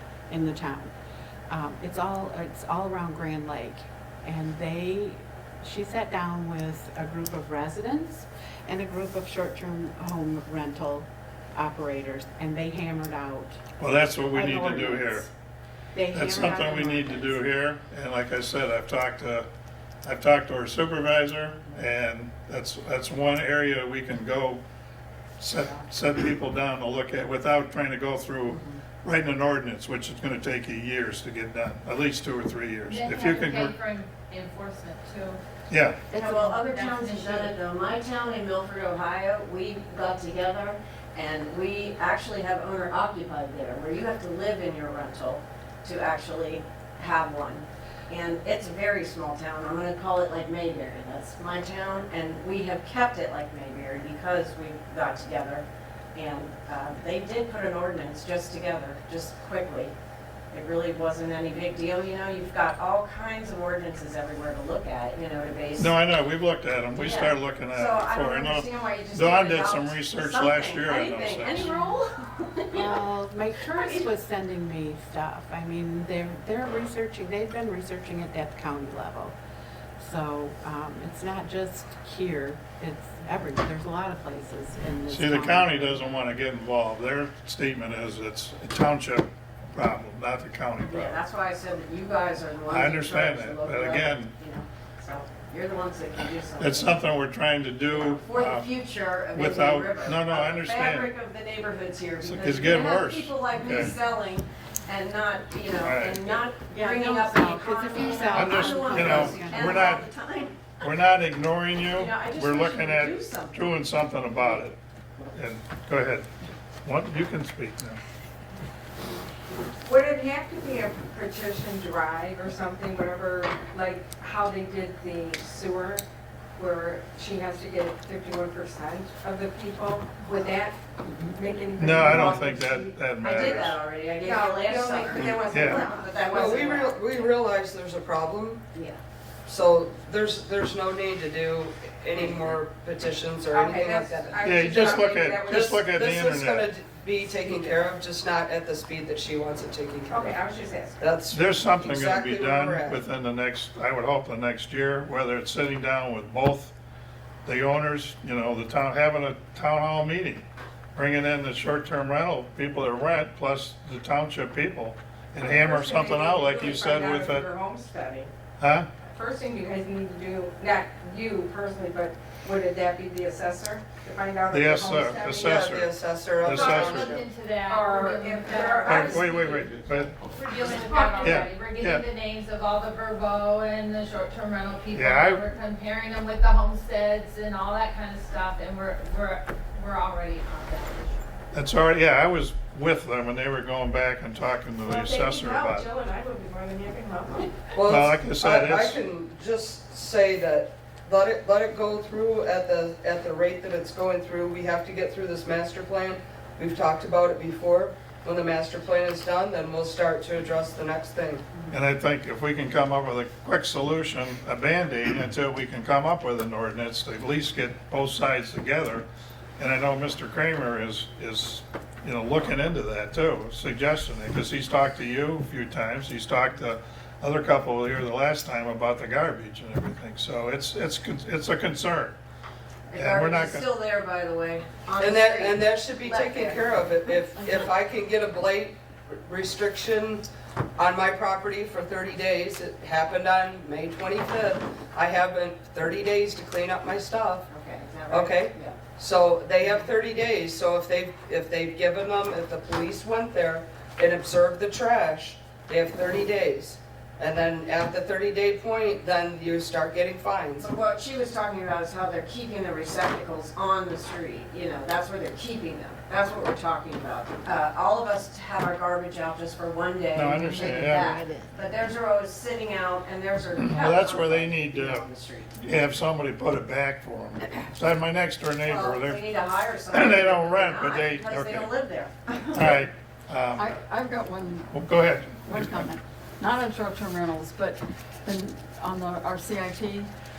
in the town. Um, it's all, it's all around Grand Lake. And they, she sat down with a group of residents and a group of short-term home rental operators, and they hammered out. Well, that's what we an need to do ordinance. here. They That's hammered out something we an need to do ordinance. here, and like I said, I've talked to, I've talked to our supervisor, and that's, that's one area we can go set, set people down to look at without trying to go through Mm-hmm. writing an ordinance, which is gonna take you years to get done, at least two or three years. Then you If you have to can, pay gr- for en- enforcement too. yeah, That's Yeah, a- well, other that's towns an have done issue. it, though. My town in Milford, Ohio, we got together and we actually have owner occupied there, where you have to live in your rental to actually have one. And it's a very small town. I'm gonna call it like Mayberry. That's my town, and we have kept it like Mayberry because we got together. And, uh, they did put an ordinance just together, just quickly. It really wasn't any big deal, you know? You've got all kinds of ordinances everywhere to look at, you know, to base. no, I know, we've looked at them, we Yeah. started looking at So them I don't before, I know. understand why you just. Dawn can't did some adopt research last something, year on those anything, things. Any rule? Well, my tourist was sending me stuff. I mean, they're, they're researching, they've been researching it at the county level. So, um, it's not just here, it's everywhere. There's a lot of places in this See, the county doesn't want to get involved. Their statement is it's a township problem, not the county Yeah, problem. that's why I said that you guys are the ones. I in understand charge to that, look but it up, again- you know, So you're the ones that can do something. It's something we're trying to do. For the um, future of without- Indian River. no, no, I of the understand. Fabric of the neighborhoods here. It's- because it's you getting have worse. People like me Okay. selling and not, you know, Right. and not Yeah, bringing don't up the sell, 'cause if you economy. sell- I'm just- the one you who know, goes to we're Canada not- all the time. We're not ignoring you. You know, I just We're wish you looking would do at something. doing something about it. And, go ahead. What, you can speak now. Would it have to be a petition drive or something, whatever, like how they did the sewer, where she has to get fifty-one percent of the people? Would that make anything? No, I don't think that, that I did matters. that already. I No, gave you you last don't make- summer. that wasn't Yeah. allowed. But that Well, wasn't. we real, we realize there's a problem, Yeah. so there's, there's no need to do any more petitions or Mm-hmm. Okay, anything like that's, that. I Yeah, was you just just look wondering at- if that was- Just look at the This is gonna internet. be taken care of, just not at the speed that she wants it taken care Okay, of. I was just asking. That's. There's something going to exactly be where we're done at. within the next, I would hope the next year, whether it's sitting down with both the owners, you know, the town, having a town hall meeting, bringing in the short-term rental people that rent, plus the township people, and hammer First thing something you out need like to you do is said find out with if the, you're homesteading. huh? First thing you guys need to do, not you personally, but would it that be the assessor to find out? The if you're assessor, homesteading? assessor. Yeah, the assessor. of the Assessor. Looked township. into that. Or We're dealing if with there that. are- Wait, wait, wait, wait, but, We're dealing with that Yeah, already. We're yeah. getting the names of all the Verbo and the short-term rental people. Yeah, I- We're comparing them with the homesteads and all that kind of stuff, and we're, we're, we're already on that issue. that's all right, yeah, I was with them when they were going back and talking to the Well, thank you, assessor Mel. about it. Jill and I would be more than happy to help them. Well, it's- like I said, it's- I can just say that, let it, let it go through at the, at the rate that it's going through. We have to get through this master plan. We've talked about it before. When the master plan is done, then we'll start to address the next thing. And I think if we can come up with a quick solution, a Band-Aid, until we can come up with an ordinance to at least get both sides together. And I know Mr. Kramer is, is, you know, looking into that too, suggesting it, because he's talked to you a few times. He's talked to other couple here the last time about the garbage and everything. So it's, it's, con- it's a concern. The And we're garbage not is gonna- still there, by the way. on And the that, street. Mm-hmm. and that should be Let taken it. care of. If- If, if I can get a blight restriction on my property for 30 days, it happened on May 25th, I have been 30 days to clean up my stuff. Okay, is that right? Okay. Yeah. So they have 30 days, so if they've, if they've given them, if the police went there and observed the trash, they have 30 days. And then at the 30-day point, then you start getting fines. So what she was talking about is how they're keeping the receptacles on the street, you know, that's where they're keeping them. That's what we're talking about. Uh, all of us have our garbage out just for one day. No, I and then understand, take it yeah. back. But theirs are always sitting out and theirs are. Well, that's where they need to- On the street. Have somebody put it back for them. So I had my next door neighbor, Well, they're, we need to hire somebody. They don't rent, but Not, they- Because okay. they don't live there. all right. I, um, I've got one, well, Go ahead. one comment, not on short-term rentals, but the- on the, our CIP.